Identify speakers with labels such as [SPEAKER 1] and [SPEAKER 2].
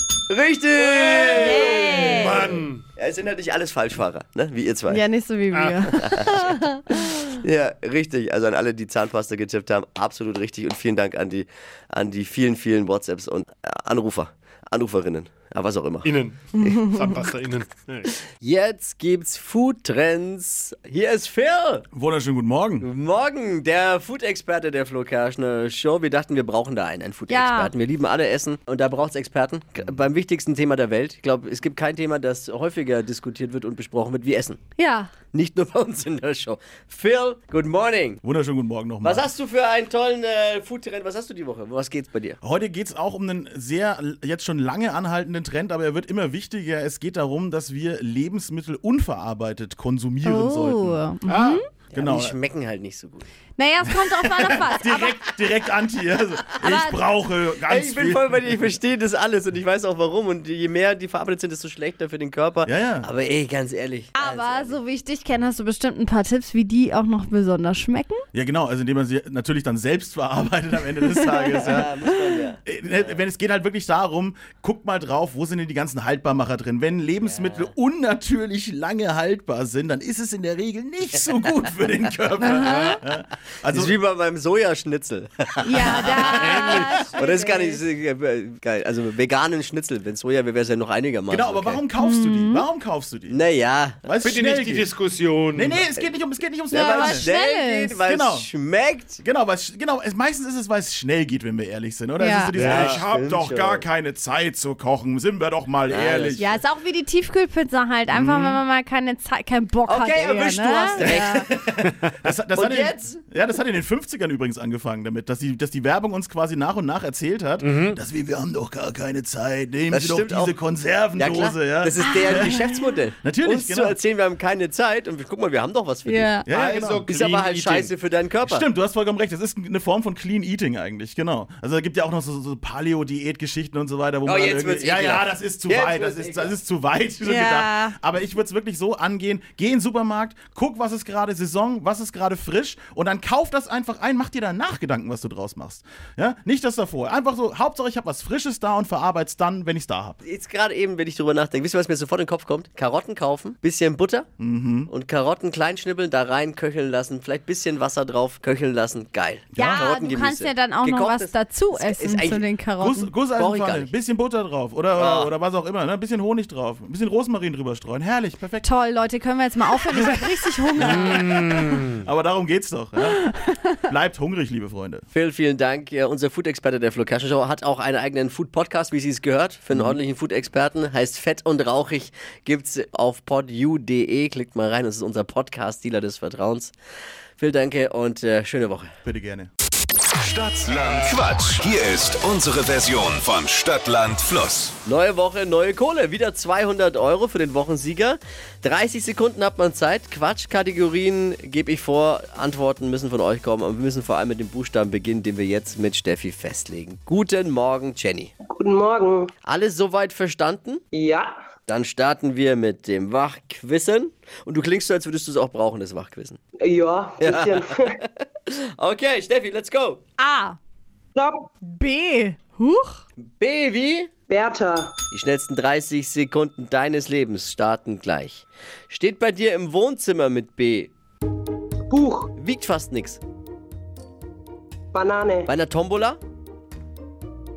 [SPEAKER 1] richtig.
[SPEAKER 2] Mann.
[SPEAKER 1] Ja, es sind halt nicht alles Falschfahrer, ne? wie ihr zwei.
[SPEAKER 3] Ja, nicht so wie wir.
[SPEAKER 1] Ja, richtig. Also an alle, die Zahnpasta getippt haben, absolut richtig. Und vielen Dank an die, an die vielen, vielen WhatsApps und äh, Anrufer, Anruferinnen. Ja, was auch immer.
[SPEAKER 2] Innen. Zahnpasta innen. Nee.
[SPEAKER 1] Jetzt gibt's Food Trends. Hier ist Phil.
[SPEAKER 4] Wunderschönen guten Morgen.
[SPEAKER 1] Guten Morgen, der Food-Experte der Flo Kerschner Show. Wir dachten, wir brauchen da einen, einen Food-Experten. Wir lieben alle Essen und da braucht's Experten. K- Beim wichtigsten Thema der Welt. Ich glaube, es gibt kein Thema, das häufiger diskutiert wird und besprochen wird wie Essen.
[SPEAKER 3] Ja.
[SPEAKER 1] Nicht nur bei uns in der Show. Phil, good morning.
[SPEAKER 4] Wunderschönen guten Morgen nochmal.
[SPEAKER 1] Was hast du für einen tollen äh, Food-Trend? Was hast du die Woche? Was geht's bei dir?
[SPEAKER 4] Heute geht es auch um einen sehr l- jetzt schon lange anhaltenden Trend, aber er wird immer wichtiger. Es geht darum, dass wir Lebensmittel unverarbeitet konsumieren sollten.
[SPEAKER 3] Oh.
[SPEAKER 2] Ah,
[SPEAKER 4] Genau.
[SPEAKER 1] Die schmecken halt nicht so gut.
[SPEAKER 3] Naja, es kommt drauf an, auf was. Aber
[SPEAKER 4] direkt, direkt anti. Also, ich brauche
[SPEAKER 1] Ey,
[SPEAKER 4] ganz
[SPEAKER 1] ich
[SPEAKER 4] viel.
[SPEAKER 1] bin voll bei dir, ich verstehe das alles und ich weiß auch warum. Und je mehr die verarbeitet sind, desto schlechter für den Körper.
[SPEAKER 4] Ja, ja.
[SPEAKER 1] Aber ey, ganz ehrlich.
[SPEAKER 3] Aber so wie ich dich kenne, hast du bestimmt ein paar Tipps, wie die auch noch besonders schmecken.
[SPEAKER 4] ja, genau. Also, indem man sie natürlich dann selbst verarbeitet am Ende des Tages. ja. Äh, Wenn es geht halt wirklich darum, guckt mal drauf, wo sind denn die ganzen Haltbarmacher drin. Wenn Lebensmittel unnatürlich lange haltbar sind, dann ist es in der Regel nicht so gut für den Körper. Ja.
[SPEAKER 1] Also, das ist wie bei meinem Sojaschnitzel.
[SPEAKER 3] Ja, da.
[SPEAKER 1] Oder ist gar nicht ist, äh, geil. Also veganen Schnitzel. Wenn Soja wäre, wäre es ja noch einigermaßen.
[SPEAKER 4] Genau, aber
[SPEAKER 1] okay.
[SPEAKER 4] warum kaufst du
[SPEAKER 1] Mhm.
[SPEAKER 4] die? Warum kaufst du die?
[SPEAKER 1] Naja.
[SPEAKER 4] Weil es
[SPEAKER 2] Bitte
[SPEAKER 4] schnell
[SPEAKER 2] nicht die
[SPEAKER 4] geht.
[SPEAKER 2] Diskussion.
[SPEAKER 4] Nee, nee, es geht nicht um, es geht nicht ums
[SPEAKER 1] Ja,
[SPEAKER 4] Veganen.
[SPEAKER 1] weil es schnell
[SPEAKER 3] schnell
[SPEAKER 1] geht, weil
[SPEAKER 4] Genau.
[SPEAKER 1] es schmeckt.
[SPEAKER 4] Genau, weil es, genau es, meistens ist es, weil es schnell geht, wenn wir ehrlich sind, oder?
[SPEAKER 3] Ja.
[SPEAKER 4] Es ist so dieses,
[SPEAKER 2] Ja,
[SPEAKER 4] ich habe
[SPEAKER 1] stimmt
[SPEAKER 4] doch gar
[SPEAKER 1] schon.
[SPEAKER 4] keine Zeit zu kochen, sind wir doch mal ehrlich.
[SPEAKER 3] Ja, ist auch wie die Tiefkühlpizza halt. Einfach, wenn man mal keine Zeit, keinen Bock hat.
[SPEAKER 1] Mhm. Okay,
[SPEAKER 3] eher,
[SPEAKER 1] erwischt,
[SPEAKER 3] ne?
[SPEAKER 1] du hast recht.
[SPEAKER 4] Das, das
[SPEAKER 1] Und
[SPEAKER 4] hat
[SPEAKER 1] jetzt?
[SPEAKER 4] In, ja, das hat in den 50ern übrigens angefangen damit, dass die, dass die Werbung uns quasi nach und nach erzählt hat, dass wir, wir haben doch gar keine Zeit, nehmen
[SPEAKER 1] Das
[SPEAKER 4] Sie doch
[SPEAKER 1] stimmt
[SPEAKER 4] diese
[SPEAKER 1] auch. Ja, klar.
[SPEAKER 4] Konservendose. Ja, Ah.
[SPEAKER 1] Das ist deren Geschäftsmodell.
[SPEAKER 4] Natürlich,
[SPEAKER 1] Uns zu
[SPEAKER 4] genau.
[SPEAKER 1] erzählen, wir haben keine Zeit und wir, guck mal, wir haben doch was für dich.
[SPEAKER 3] Ja.
[SPEAKER 4] ja, ja, genau.
[SPEAKER 2] Also
[SPEAKER 1] Ist aber halt scheiße für deinen Körper.
[SPEAKER 4] Stimmt, du hast vollkommen recht. Das ist eine Form von Clean Eating eigentlich, genau. Also da gibt ja auch noch so, so Paleo-Diät-Geschichten und so weiter, wo man
[SPEAKER 1] Oh,
[SPEAKER 4] halt
[SPEAKER 1] jetzt
[SPEAKER 4] irgendwie-
[SPEAKER 1] wird's
[SPEAKER 4] ja, ja,
[SPEAKER 1] ekelhaft.
[SPEAKER 4] das ist zu
[SPEAKER 1] Jetzt
[SPEAKER 4] weit, das
[SPEAKER 1] wird's
[SPEAKER 4] ist, das ist zu weit. schon
[SPEAKER 3] Ja.
[SPEAKER 4] gedacht. Aber ich würde es wirklich so angehen: Geh in den Supermarkt, guck, was ist gerade Saison, was ist gerade frisch und dann kauf das einfach ein, mach dir danach Gedanken, was du draus machst. Ja, nicht das davor. Einfach so, Hauptsache ich habe was Frisches da und verarbeit's dann, wenn ich's da habe.
[SPEAKER 1] Jetzt gerade eben, wenn ich drüber nachdenke, wisst ihr, was mir sofort in den Kopf kommt? Karotten kaufen, bisschen Butter
[SPEAKER 4] Mhm.
[SPEAKER 1] und Karotten klein schnippeln, da rein köcheln lassen, vielleicht bisschen Wasser drauf, köcheln lassen, geil.
[SPEAKER 3] Ja, du
[SPEAKER 1] Karottengemüse.
[SPEAKER 3] kannst ja dann auch noch was
[SPEAKER 1] Gekochtes-
[SPEAKER 3] dazu
[SPEAKER 1] ist- ist
[SPEAKER 3] essen zu
[SPEAKER 1] eigentlich-
[SPEAKER 3] den
[SPEAKER 4] Guss,
[SPEAKER 3] Karotten.
[SPEAKER 1] Brauch ich gar
[SPEAKER 4] Gusseisenpfanne,
[SPEAKER 1] nicht.
[SPEAKER 4] bisschen Butter drauf oder,
[SPEAKER 1] Ah.
[SPEAKER 4] oder, oder was auch immer, ne? ein bisschen Honig drauf, ein bisschen Rosmarin drüber streuen. Herrlich, perfekt.
[SPEAKER 3] Toll, Leute, können wir jetzt mal aufhören? Ich habe richtig Hunger.
[SPEAKER 1] Mhm.
[SPEAKER 4] Aber darum geht's doch. Ja? Bleibt hungrig, liebe Freunde.
[SPEAKER 1] Phil, vielen Dank. Ja, unser Food-Experte der Flo Kerschner Show hat auch einen eigenen Food-Podcast, wie Sie es gehört, für einen ordentlichen Food-Experten. Heißt Fett und Rauchig. Gibt's auf podu.de. e. Klickt mal rein, das ist unser Podcast-Dealer des Vertrauens. Phil, danke und äh, schöne Woche.
[SPEAKER 4] Bitte gerne.
[SPEAKER 5] Stadtland Quatsch. Hier ist unsere Version von Stadtland Fluss.
[SPEAKER 1] Neue Woche, neue Kohle. Wieder 200 Euro für den Wochensieger. 30 Sekunden hat man Zeit. Quatschkategorien gebe ich vor. Antworten müssen von euch kommen. Und wir müssen vor allem mit dem Buchstaben beginnen, den wir jetzt mit Steffi festlegen. Guten Morgen, Jenny.
[SPEAKER 6] Guten Morgen.
[SPEAKER 1] Alles soweit verstanden?
[SPEAKER 6] Ja,
[SPEAKER 1] Dann starten wir mit dem Wachquissen. Und du klingst so, als würdest du es auch brauchen, das Wachquissen.
[SPEAKER 6] ja, bisschen.
[SPEAKER 1] Okay, Steffi, let's go.
[SPEAKER 3] A.
[SPEAKER 6] Stopp.
[SPEAKER 3] B. Huch.
[SPEAKER 1] Baby.
[SPEAKER 6] Bertha,
[SPEAKER 1] Die schnellsten 30 Sekunden deines Lebens starten gleich. Steht bei dir im Wohnzimmer mit B.
[SPEAKER 6] Buch,
[SPEAKER 1] Wiegt fast nichts.
[SPEAKER 6] Banane,
[SPEAKER 1] Bei einer Tombola,